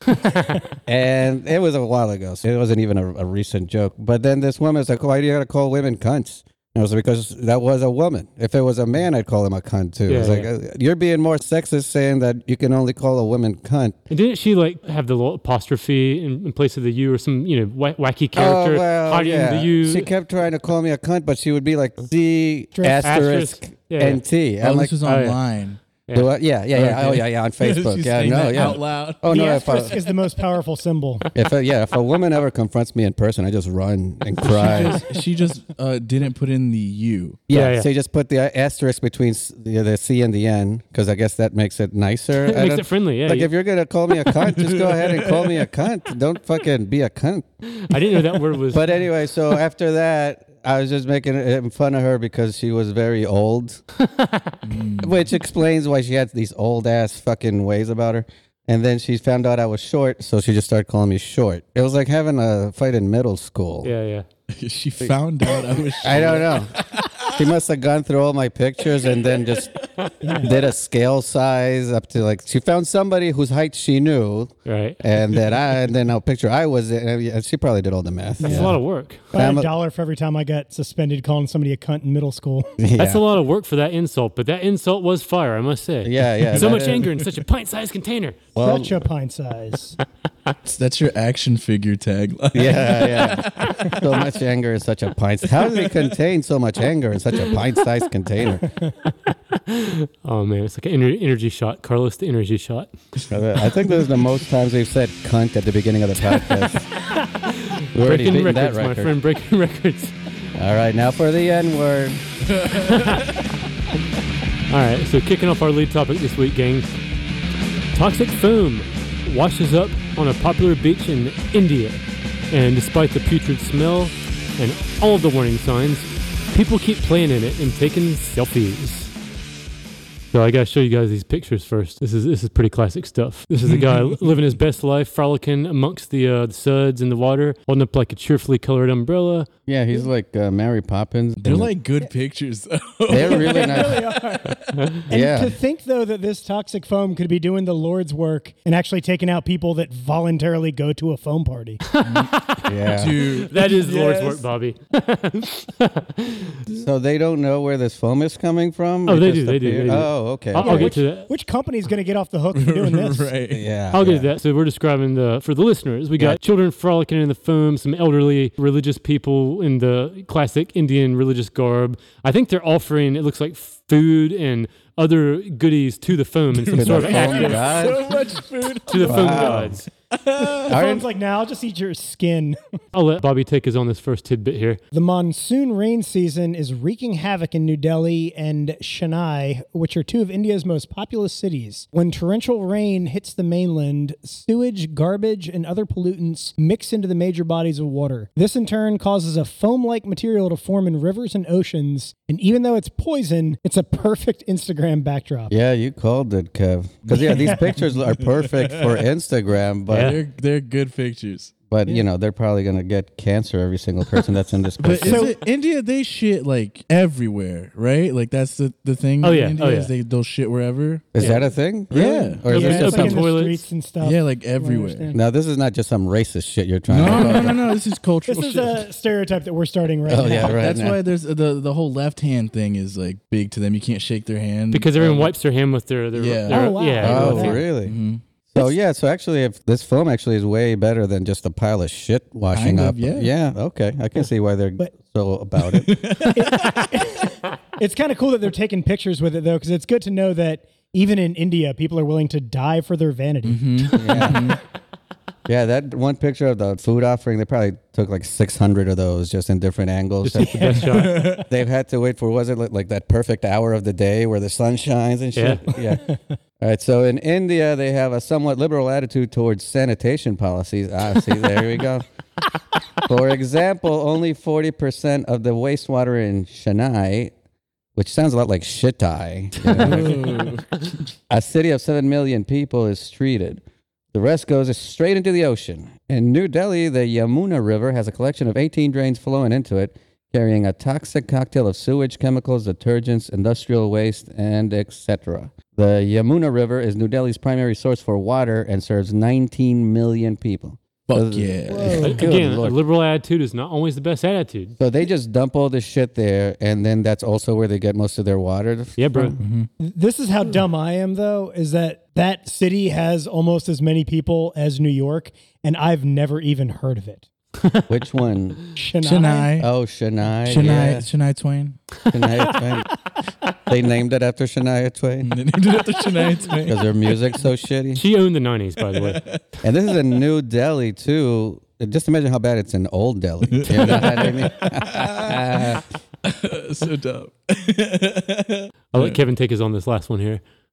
and it was a while ago, so it wasn't even a, a recent joke. But then this woman's like, "Why do you gotta call women cunts?" And I was like, "Because that was a woman. If it was a man, I'd call him a cunt too." Yeah, it's like yeah. uh, you're being more sexist saying that you can only call a woman cunt. And didn't she like have the little apostrophe in, in place of the you or some you know wa- wacky character oh, well, hiding yeah. the you? She kept trying to call me a cunt, but she would be like C asterisk, Asterisk. Yeah. and T. Oh, I'm like, this was oh, yeah. online. do I- yeah, yeah, yeah, oh Okay. yeah, yeah, on Facebook, She's yeah, saying no, that yeah, out loud. oh the no, if asterisk I, is the most powerful symbol. if I, yeah, if a woman ever confronts me in person, I just run and cry. She just uh, didn't put in the U. Yeah, Yeah, yeah. so you just put the asterisk between s- the, the C and the N because I guess that makes it nicer. I makes don't- it friendly. Yeah, Like yeah. if you're gonna call me a cunt, just go ahead and call me a cunt. Don't fucking be a cunt. I didn't know that word was. But anyway, so after that, I was just making uh, fun of her because she was very old, which explains why she had these old ass fucking ways about her. And then she found out I was short, so she just started calling me short. It was like having a fight in middle school. yeah, yeah. she found out I was. I don't know. She must have gone through all my pictures and then just did a scale size up to like she found somebody whose height she knew, Right. and that I and then a picture I was in. and yeah, She probably did all the math. That's a lot of work. I had I'm a a- dollar for every time I got suspended calling somebody a cunt in middle school. yeah. That's a lot of work for that insult, but that insult was fire, I must say. Yeah, yeah. So that much is- anger in such a pint-sized container. Well, Such a pint size. That's your action figure tagline. yeah, yeah. so much anger in such a pint. How do they contain so much anger in such a pint-sized container? Oh man, it's like an ener- energy shot, Carlos. The energy shot. I think this is the most times we've said "cunt" at the beginning of the podcast. We're already breaking beating records, that my record. friend. Breaking records. All right, now for the N word. All right, so kicking off our lead topic this week, gang. Toxic foam washes up on a popular beach in India, and despite the putrid smell and all the warning signs, people keep playing in it and taking selfies. So I gotta show you guys these pictures first. This is this is pretty classic stuff. This is a guy living his best life, frolicking amongst the, uh, the suds in the water, holding up like a cheerfully colored umbrella. Yeah, he's like uh, Mary Poppins. They're like good pictures. though. they're really nice. And Yeah. to think though that this toxic foam could be doing the Lord's work and actually taking out people that voluntarily go to a foam party. Yeah. Dude, That is Lord's Yes. work, Bobby. So they don't know where this foam is coming from. Oh, It they just do, they do, appeared- they do. Oh, okay. I'll, I'll okay. get to that. Which company's going to get off the hook for doing this? right? Yeah. I'll yeah. get to that. So we're describing the for the listeners. We got Yeah. children frolicking in the foam, some elderly religious people in the classic Indian religious garb. I think they're offering it looks like food and other goodies to the foam and some To sort the of foam Oh active god. Oh So much food. to the foam Wow. gods. The foam's like, now I'll just eat your skin. I'll let Bobby take us on this first tidbit here. The monsoon rain season is wreaking havoc in New Delhi and Chennai, which are two of India's most populous cities. When torrential rain hits the mainland, sewage, garbage, and other pollutants mix into the major bodies of water. This in turn causes a foam like material to form in rivers and oceans. And even though it's poison, it's a perfect Instagram backdrop. Yeah, you called it, Kev. Because yeah, these pictures are perfect for Instagram, but Yeah. They're they're good pictures. But you know, they're probably gonna get cancer every single person that's in this place. But is it India? They shit like everywhere, right? Like that's the, the thing. Oh, in yeah. Oh, India is yeah. they they'll shit wherever. Is that a thing? Yeah. Or is Yeah, it's it just like in some, something- the Toilets. streets and stuff. Yeah, like from what I everywhere. understand. now this is not just some racist shit you're trying No, to no, no, no. This is cultural This is shit. a stereotype that we're starting right Oh now. yeah, right. that's now. why there's uh, the the whole left hand thing is like big to them. You can't shake their hand because Um, everyone wipes their hand with their, their, Yeah. their- Oh, wow. yeah. Oh, Yeah. really? mhm. So yeah, so actually, if this film actually is way better than just a pile of shit washing Kind of, up. yeah. okay, I can see why they're But- so about it. It's kind of cool that they're taking pictures with it though, because it's good to know that even in India, people are willing to die for their vanity. Mm-hmm. yeah, that one picture of the food offering, they probably took like six hundred of those just in different angles. Just take the best shot. They've had to wait for was it like, like that perfect hour of the day where the sun shines and shit. Yeah. All right. So in India, they have a somewhat liberal attitude towards sanitation policies. Ah, see, there we go. For example, only forty percent of the wastewater in Chennai, which sounds a lot like Shittai, you know, a city of seven million people, is treated. The rest goes straight into the ocean. In New Delhi, the Yamuna River has a collection of 18 drains flowing into it, carrying a toxic cocktail of sewage, chemicals, detergents, industrial waste, and etc. The Yamuna River is New Delhi's primary source for water and serves 19 million people. Fuck yeah. Oh, Good Again, Lord. a liberal attitude is not always the best attitude. So they just dump all this shit there, and then that's also where they get most of their water. Yeah, bro. Mm-hmm. This is how dumb I am, though, is that that city has almost as many people as New York, and I've never even heard of it. Which one? Chennai. Chennai, Oh, Shania. Chennai, yeah. Chennai Twain. Shania Twain. they named it after Shania Twain They named it after Chennai Twain. because their music's so shitty. She owned the 90s, by the way. And this is in New Delhi too. Just imagine how bad it's in Old Delhi. You know what I mean? so dope. I'll let Kevin take us on this last one here.